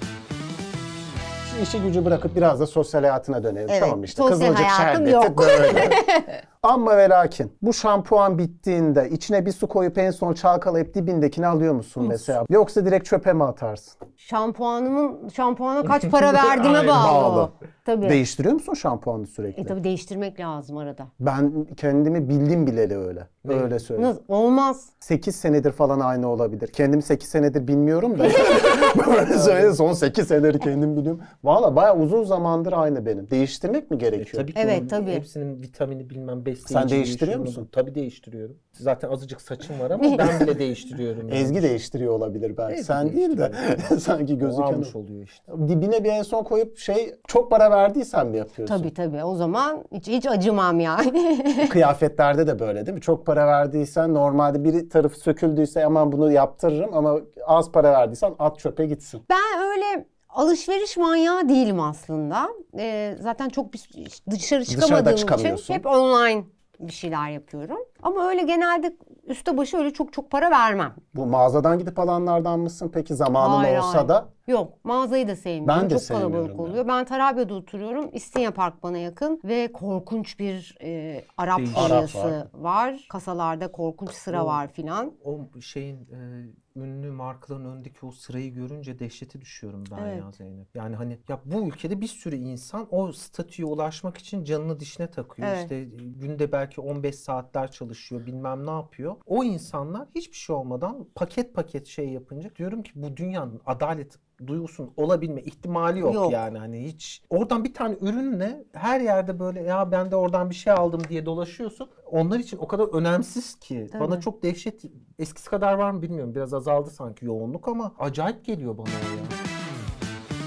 İşi gücü bırakıp biraz da sosyal hayatına dönelim. Evet, Tamam işte sosyal Kızılcık hayatım şerbeti yok. böyle. Ama ve lakin bu şampuan bittiğinde içine bir su koyup en son çalkalayıp dibindekini alıyor musun mesela? Yoksa direkt çöpe mi atarsın? Şampuanımın şampuana kaç para verdiğime bağlı. bağlı. o. Tabii. Değiştiriyor musun şampuanı sürekli? E tabii değiştirmek lazım arada. Ben kendimi bildim bileli öyle. Öyle söyleyeyim. Nasıl? Olmaz. 8 senedir falan aynı olabilir. Kendimi 8 senedir bilmiyorum da. Böyle söyleyeyim son 8 senedir kendim biliyorum. Valla bayağı uzun zamandır aynı benim. Değiştirmek mi E, gerekiyor? tabii ki Evet, tabii. Hepsinin vitamini bilmem besleyici. Sen değiştiriyor musun? Tabii değiştiriyorum. Zaten azıcık saçım var ama ben bile değiştiriyorum. yani. Ezgi değiştiriyor olabilir belki. Ezgi Sen değil de sanki gözüken. oluyor işte. Dibine bir en son koyup şey çok para verdiysen mi yapıyorsun? Tabii tabii. O zaman hiç, hiç acımam yani. Kıyafetlerde de böyle değil mi? Çok para verdiysen normalde bir tarafı söküldüyse aman bunu yaptırırım ama az para verdiysen at çöpe gitsin. ben öyle alışveriş manyağı değilim aslında. Ee, zaten çok bir, dışarı çıkamadığım için hep online bir şeyler yapıyorum. Ama öyle genelde üste başı öyle çok çok para vermem. Bu mağazadan gidip alanlardan mısın? Peki zamanın Hayır, olsa hayır. da Yok mağazayı da sevmiyorum. Ben de Çok kalabalık sevmiyorum ya. oluyor. Ben Tarabya'da oturuyorum. İstinye Park bana yakın ve korkunç bir e, Arap furyası Arap var. Kasalarda korkunç sıra O- var filan. O şeyin e, ünlü markaların önündeki o sırayı görünce dehşete düşüyorum ben Evet. ya Zeynep. Yani hani ya bu ülkede bir sürü insan o statüye ulaşmak için canını dişine takıyor. Evet. İşte e, günde belki 15 saatler çalışıyor bilmem ne yapıyor. O insanlar hiçbir şey olmadan paket paket şey yapınca diyorum ki bu dünyanın adalet duygusunun olabilme ihtimali yok, Yok. yani hani hiç oradan bir tane ürünle her yerde böyle ya ben de oradan bir şey aldım diye dolaşıyorsun. Onlar için o kadar önemsiz ki Tabii. bana çok dehşet eskisi kadar var mı bilmiyorum. Biraz azaldı sanki yoğunluk ama acayip geliyor bana ya.